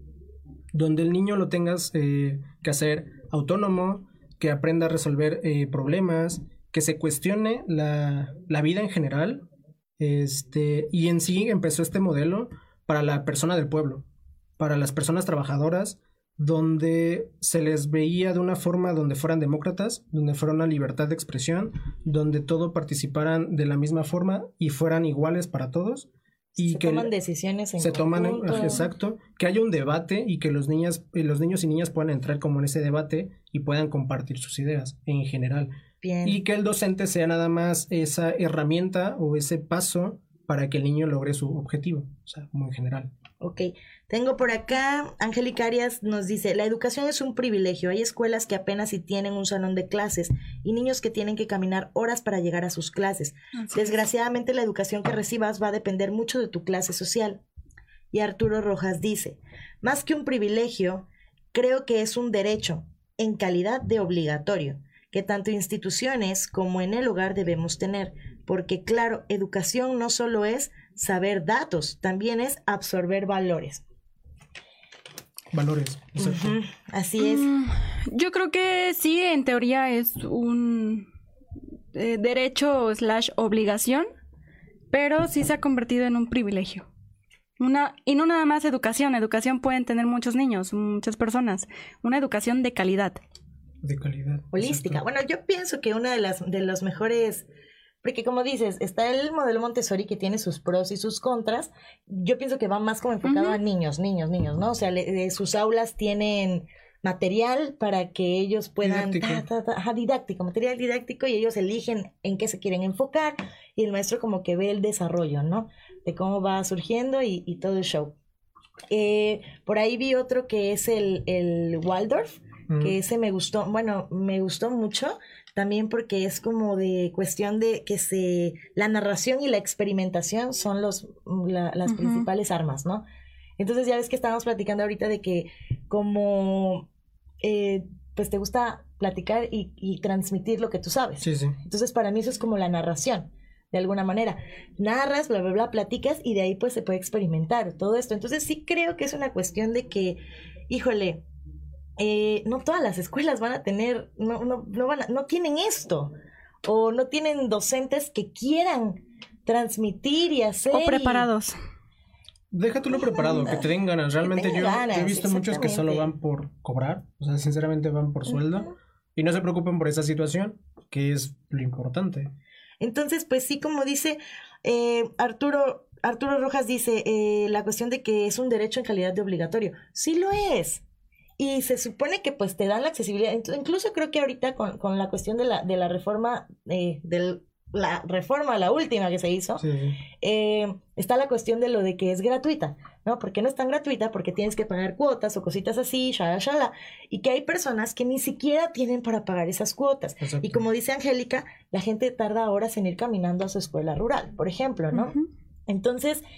donde el niño lo tengas eh, que hacer autónomo, que aprenda a resolver eh, problemas, que se cuestione la, la, vida en general, este, y en sí empezó este modelo para la persona del pueblo, para las personas trabajadoras, donde se les veía de una forma donde fueran demócratas, donde fuera una libertad de expresión, donde todo participaran de la misma forma y fueran iguales para todos. Y se que toman decisiones en se toman exacto que haya un debate y que los niñas eh, los niños y niñas puedan entrar como en ese debate y puedan compartir sus ideas en general. Y que el docente sea nada más esa herramienta o ese paso para que el niño logre su objetivo o sea como en general. Ok, tengo por acá, Angélica Arias nos dice, la educación es un privilegio, hay escuelas que apenas si tienen un salón de clases y niños que tienen que caminar horas para llegar a sus clases. Desgraciadamente la educación que recibas va a depender mucho de tu clase social. Y Arturo Rojas dice, más que un privilegio, creo que es un derecho en calidad de obligatorio que tanto instituciones como en el hogar debemos tener, porque claro, educación no solo es saber datos, también es absorber valores. Valores, exacto. Así es. Mm, yo creo que sí, en teoría es un eh, derecho slash obligación, pero sí se ha convertido en un privilegio. Una, y no nada más educación, educación pueden tener muchos niños, muchas personas, una educación de calidad. De calidad. Holística. Bueno, yo pienso que una de las de los mejores porque como dices, está el modelo Montessori que tiene sus pros y sus contras. Yo pienso que va más como enfocado a niños, niños, niños, ¿no? O sea, sus aulas tienen material para que ellos puedan didáctico. didáctico, material didáctico y ellos eligen en qué se quieren enfocar y el maestro como que ve el desarrollo, ¿no? De cómo va surgiendo y, todo el show. Eh, por ahí vi otro que es el, el Waldorf, que ese me gustó, bueno, me gustó mucho también porque es como de cuestión de que se, la narración y la experimentación son los, las principales armas, ¿no? Entonces ya ves que estábamos platicando ahorita de que como, eh, pues te gusta platicar y, y, transmitir lo que tú sabes. Sí, sí. Entonces para mí eso es como la narración de alguna manera. Narras, bla, bla, bla, platicas y de ahí pues se puede experimentar todo esto. Entonces sí creo que es una cuestión de que, híjole, eh, no todas las escuelas van a tener, no, no, no, van no tienen esto, o no tienen docentes que quieran transmitir y hacer. O preparados. Déjate lo preparado, que te den ganas. Realmente yo, he visto muchos que solo van por cobrar, o sea, sinceramente van por sueldo, y no se preocupen por esa situación, que es lo importante. Entonces, pues sí, como dice eh, Arturo, Arturo Rojas dice, eh, la cuestión de que es un derecho en calidad de obligatorio. Sí lo es y se supone que pues te dan la accesibilidad. Incluso creo que ahorita con, con la cuestión de la, de la reforma, eh, de la reforma, la última que se hizo, eh, está la cuestión de lo de que es gratuita, ¿no? Porque no es tan gratuita, porque tienes que pagar cuotas o cositas así, shala, shala, y que hay personas que ni siquiera tienen para pagar esas cuotas. Y como dice Angélica, la gente tarda horas en ir caminando a su escuela rural, por ejemplo, ¿no? Entonces,